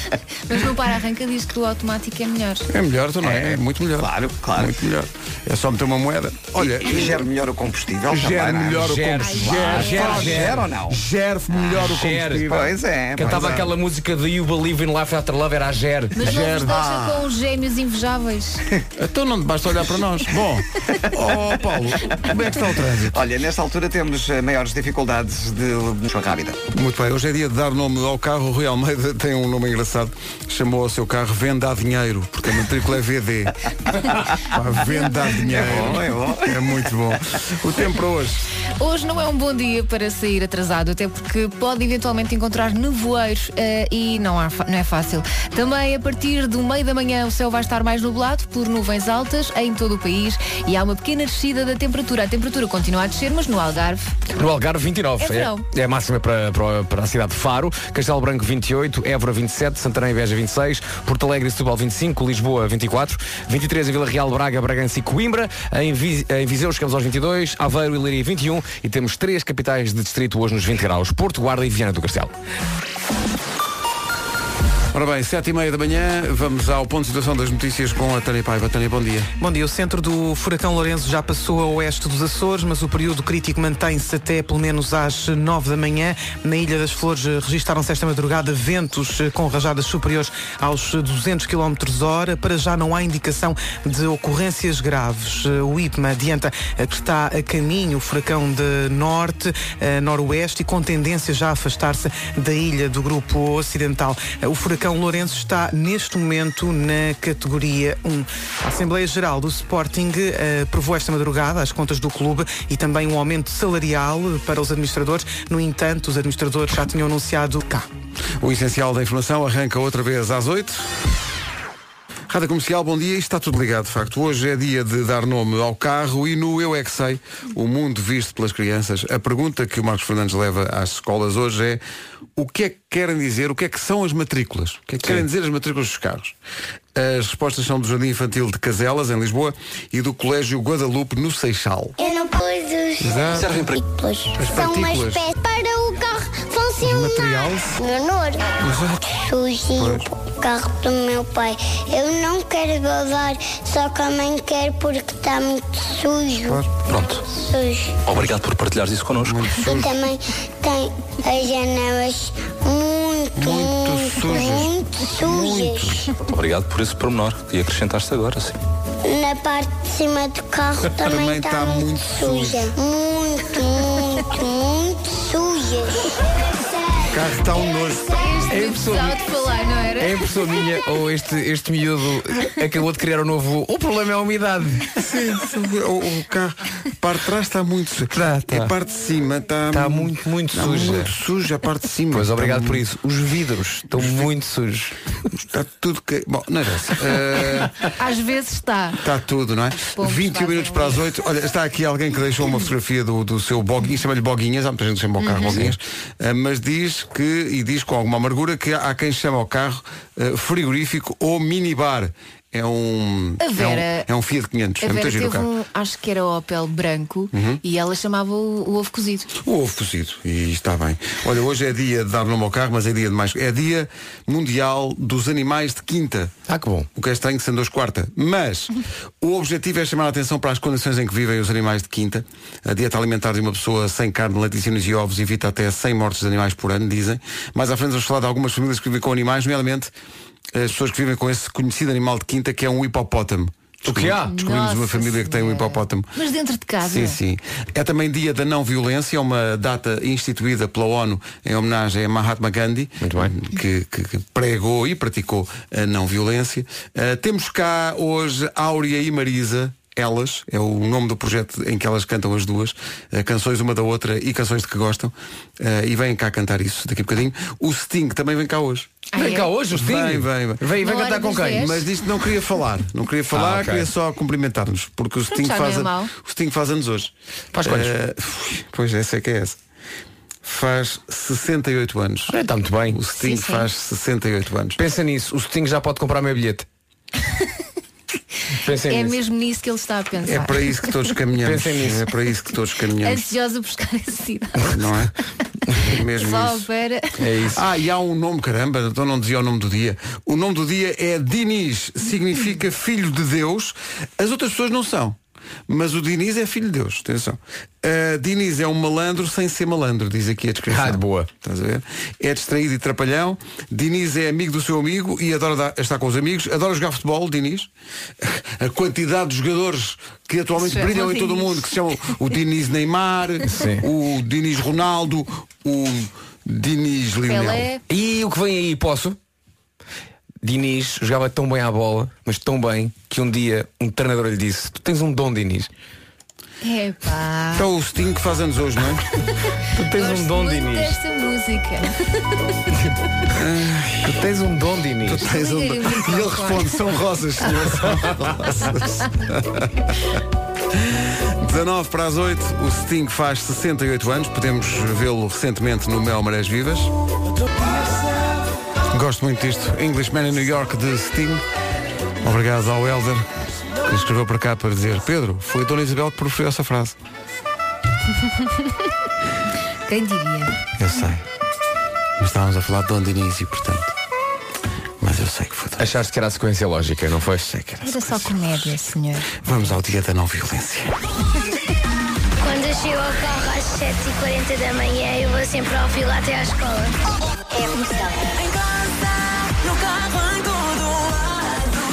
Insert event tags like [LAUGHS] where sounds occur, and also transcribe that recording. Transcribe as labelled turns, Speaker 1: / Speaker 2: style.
Speaker 1: Mas não para, arranca, diz que o automático é melhor.
Speaker 2: É melhor também, é, muito melhor.
Speaker 3: Claro, claro.
Speaker 2: Muito melhor. É só meter uma moeda. Olha,
Speaker 3: E gera melhor o combustível
Speaker 2: gere
Speaker 3: também.
Speaker 2: melhor o
Speaker 4: Gere,
Speaker 2: combustível.
Speaker 4: claro,
Speaker 3: Gera,
Speaker 4: gera,
Speaker 3: gera ou não?
Speaker 2: Gere melhor o
Speaker 4: Gere.
Speaker 2: combustível.
Speaker 3: Pois é.
Speaker 4: Cantava
Speaker 3: pois é.
Speaker 4: aquela música de You Believe in Life After Love, era a Ger.
Speaker 1: Mas não
Speaker 2: Gera.
Speaker 1: vos deixa com os gêmeos
Speaker 2: [LAUGHS]
Speaker 1: invejáveis.
Speaker 2: Ah. Então não basta olhar para nós. Bom, oh Paulo, como é que está o trânsito?
Speaker 3: Olha, nesta altura temos eh, maiores dificuldades de moção rápida.
Speaker 2: Muito bem, hoje é dia de dar nome ao carro. O Rui Almeida tem um nome engraçado. Chamou ao seu carro Venda a Dinheiro, porque a matrícula é VD.
Speaker 3: [LAUGHS]
Speaker 2: Pá, Venda a Dinheiro.
Speaker 3: É bom, é bom.
Speaker 2: É muito bom. O tempo para hoje.
Speaker 1: Hoje não é um bom dia para sair atrasado, até porque pode eventualmente encontrar nevoeiros eh, e não, há fa- não é fácil. Também a partir do meio da manhã o céu vai estar mais nublado por nuvens altas em todo o país e há uma pequena descida da temperatura. A temperatura continua a descer, mas no Algarve.
Speaker 4: No Algarve, 29.
Speaker 1: É verão.
Speaker 4: é a máxima para, para, para a cidade de Faro. Castelo Branco, 28. Évora, 27. Santarém e Beja, 26. Porto Alegre e Setúbal, 25. Lisboa, 24. 23 em Vila Real, Braga, Bragança e Coimbra. Em, Vi- em Viseu chegamos aos 22. Aveiro e Leiria, 21. E temos três capitais de distrito hoje nos 20 graus. Porto, Guarda e Viana do Castelo.
Speaker 2: Ora bem, sete e meia da manhã, vamos ao ponto de situação das notícias com a Tânia Paiva. Tânia, bom dia.
Speaker 5: Bom dia. O centro do furacão Lourenço já passou a oeste dos Açores, mas o período crítico mantém-se até pelo menos às 9 da manhã. Na Ilha das Flores eh, registaram-se esta madrugada ventos eh, com rajadas superiores aos 200 km hora. Para já não há indicação de ocorrências graves. Eh, O IPMA adianta eh, que está a caminho o furacão de norte, eh, noroeste e com tendência já a afastar-se da ilha do grupo ocidental. Eh, O furacão Lourenço está neste momento na categoria 1. A Assembleia Geral do Sporting eh, aprovou esta madrugada as contas do clube e também um aumento salarial eh, para os administradores. No entanto, os administradores já tinham anunciado cá.
Speaker 2: O essencial da informação arranca outra vez às oito. Rádio Comercial, bom dia. Isto está tudo ligado, de facto. Hoje é dia de dar nome ao carro e no Eu É Que Sei, o mundo visto pelas crianças, a pergunta que o Marcos Fernandes leva às escolas hoje é o que é que querem dizer, o que é que são as matrículas? O que é que querem dizer as matrículas dos carros? As respostas são do Jardim Infantil de Caselas, em Lisboa, e do Colégio Guadalupe, no Seixal.
Speaker 6: Eu não pus os
Speaker 2: Exato. Servem para-
Speaker 6: partículas.
Speaker 2: As
Speaker 6: São umas
Speaker 2: partículas.
Speaker 6: peças para o carro funcionar.
Speaker 2: Material.
Speaker 6: Menor. Sujinho o carro do meu pai. Eu não quero babar, só que a mãe quer porque está muito sujo.
Speaker 7: Pronto.
Speaker 6: Sujo.
Speaker 7: Obrigado por partilhares isso connosco.
Speaker 6: E também tem as janelas muito, muito, muito sujas.
Speaker 7: Obrigado por esse pormenor que acrescentaste agora, sim.
Speaker 6: Na parte de cima do carro
Speaker 7: Também
Speaker 6: também está
Speaker 7: tá
Speaker 6: muito,
Speaker 7: muito
Speaker 6: suja. Muito, muito, muito suja.
Speaker 2: Carro está um nojo.
Speaker 1: É impossível de falar, não era?
Speaker 4: É impressão minha, ou este, este miúdo acabou de criar um novo. O problema é a umidade.
Speaker 2: Sim, sim, o, o carro, parte de trás está muito suja. E a parte de cima está
Speaker 4: Está Tá, muito, muito
Speaker 2: está
Speaker 4: suja.
Speaker 2: muito suja a parte de cima.
Speaker 4: Pois,
Speaker 2: Está
Speaker 4: obrigado por
Speaker 2: muito-
Speaker 4: isso. Os vidros estão muito sujos.
Speaker 2: Está tudo que. Bom, não é
Speaker 4: [LAUGHS]
Speaker 2: essa. Eh,
Speaker 1: Às vezes está.
Speaker 2: Está tudo, não é?
Speaker 1: Pomos
Speaker 2: 21 minutos para as 8. Olha, está aqui alguém que deixou uma fotografia do, do seu Boguinhas, chama-lhe Boguinhas, há muita gente que chama o
Speaker 1: Uhum.
Speaker 2: carro Boguinhas, eh, mas diz que, e diz com alguma amargura, que há quem chama o carro eh, frigorífico ou minibar. É um,
Speaker 1: A Vera-
Speaker 2: é um. É um Fiat 500.
Speaker 1: A
Speaker 2: é
Speaker 1: Vera
Speaker 2: muito giro o
Speaker 1: teve
Speaker 2: carro.
Speaker 1: um, acho que era Opel branco e ela chamava o, o ovo cozido.
Speaker 2: O ovo cozido, e está bem. Olha, hoje é dia de dar nome ao carro, mas é dia de mais. É dia mundial dos animais de quinta.
Speaker 4: Ah, que bom.
Speaker 2: O que é estranho sendo hoje quarta. Mas o objetivo é chamar a atenção para as condições em que vivem os animais de quinta. A dieta alimentar de uma pessoa sem carne, laticínios e ovos evita até 100 mortes de animais por ano, dizem. Mais à frente vamos falar de algumas famílias que vivem com animais, nomeadamente as pessoas que vivem com esse conhecido animal de quinta que é um hipopótamo.
Speaker 4: O que há?
Speaker 2: Descobrimos uma
Speaker 1: Nossa
Speaker 2: família que tem um
Speaker 1: Senhora.
Speaker 2: hipopótamo.
Speaker 1: Mas dentro de casa.
Speaker 2: Sim, sim. É também dia da não violência, é uma data instituída pela ONU em homenagem a Mahatma Gandhi, Que, que- que pregou e praticou a não violência. Ah, temos cá hoje Áurea e Marisa. Elas, é o nome do projeto em que elas cantam as duas, ah, canções uma da outra e canções de que gostam, Ah, e vêm cá cantar isso daqui a bocadinho. O Sting também vem cá hoje.
Speaker 1: Ah,
Speaker 4: Vem
Speaker 1: é?
Speaker 4: cá hoje, o Sting.
Speaker 2: Vem, vem, vem.
Speaker 4: Vem, vem
Speaker 1: Na
Speaker 4: cantar
Speaker 1: hora
Speaker 4: com
Speaker 1: dos
Speaker 4: quem?
Speaker 1: dez.
Speaker 2: Mas disto não queria falar, não queria falar,
Speaker 4: Ah, ok.
Speaker 2: queria só cumprimentar-nos, porque o Sting,
Speaker 1: já não
Speaker 2: faz
Speaker 1: é
Speaker 2: a-
Speaker 1: mau.
Speaker 2: o Sting faz anos hoje.
Speaker 4: Faz quantos?
Speaker 2: Eh, pois essa é que é essa. Faz 68 anos.
Speaker 4: Ah, Está muito bem.
Speaker 2: O
Speaker 1: Sim,
Speaker 2: Sting
Speaker 1: sim.
Speaker 2: faz 68 anos.
Speaker 4: Pensa nisso, o Sting já pode comprar o
Speaker 2: [LAUGHS]
Speaker 4: meu bilhete. Pensem
Speaker 1: É
Speaker 4: nisso.
Speaker 1: mesmo nisso que ele está a pensar.
Speaker 2: É para isso que todos caminhamos.
Speaker 4: Pensem nisso.
Speaker 2: É para isso que todos
Speaker 4: [LAUGHS]
Speaker 2: caminhamos,
Speaker 1: Ansiosa por buscar a cidade.
Speaker 2: não é? É Mesmo
Speaker 1: Só
Speaker 2: isso.
Speaker 1: para.
Speaker 4: É isso.
Speaker 2: Ah, e há um nome, caramba, então não dizia o nome do dia. O nome do dia é Diniz, significa filho de Deus. As outras pessoas não são. Mas o Diniz é filho de Deus, atenção. Ah, Diniz é um malandro sem ser malandro, diz aqui a descrição.
Speaker 4: Ah, de boa.
Speaker 2: Estás a ver? É distraído e trapalhão. Diniz é amigo do seu amigo e adora dar- estar com os amigos. Adora jogar futebol, Diniz. A quantidade de jogadores que atualmente
Speaker 1: Isso é
Speaker 2: brilham
Speaker 1: o
Speaker 2: em todo o
Speaker 1: Diniz.
Speaker 2: mundo, que são o Diniz Neymar,
Speaker 4: Sim.
Speaker 2: o Diniz Ronaldo, o Diniz Lionel.
Speaker 1: Pelé.
Speaker 4: E o que vem aí, posso? Diniz jogava tão bem à bola, mas tão bem, que um dia um treinador lhe disse, tu tens um dom, Diniz.
Speaker 1: Epá.
Speaker 2: Então o Sting que faz anos hoje, não é?
Speaker 4: Tu tens
Speaker 1: Gosto
Speaker 4: um dom,
Speaker 1: muito
Speaker 4: Diniz.
Speaker 1: desta música.
Speaker 4: [LAUGHS]
Speaker 1: [LAUGHS]
Speaker 4: Tu tens um dom, Diniz.
Speaker 2: Tens um- E
Speaker 1: Liguei-lhe o
Speaker 2: ele
Speaker 1: microfone.
Speaker 2: responde, são rosas, senhor, são [LAUGHS] rosas. 19 para as 8, o Sting faz 68 anos, podemos vê-lo recentemente no Mel Marés Vivas. Gosto muito disto. Englishman in New York de Sting. Obrigado ao Helder que escreveu para cá para dizer Pedro, foi a Dona Isabel que proferiu essa frase.
Speaker 1: Quem diria?
Speaker 2: Eu sei. Mas estávamos a falar de Dom Diniz e, portanto, eu sei que foi.
Speaker 4: Achaste que era a sequência lógica, não foi?
Speaker 1: Era só comédia, senhor.
Speaker 2: Vamos ao dia da não violência.
Speaker 8: Quando eu chego ao carro às 7h40 da manhã, eu vou sempre ao fila até à escola. É emoção. Em casa, no carro, em todo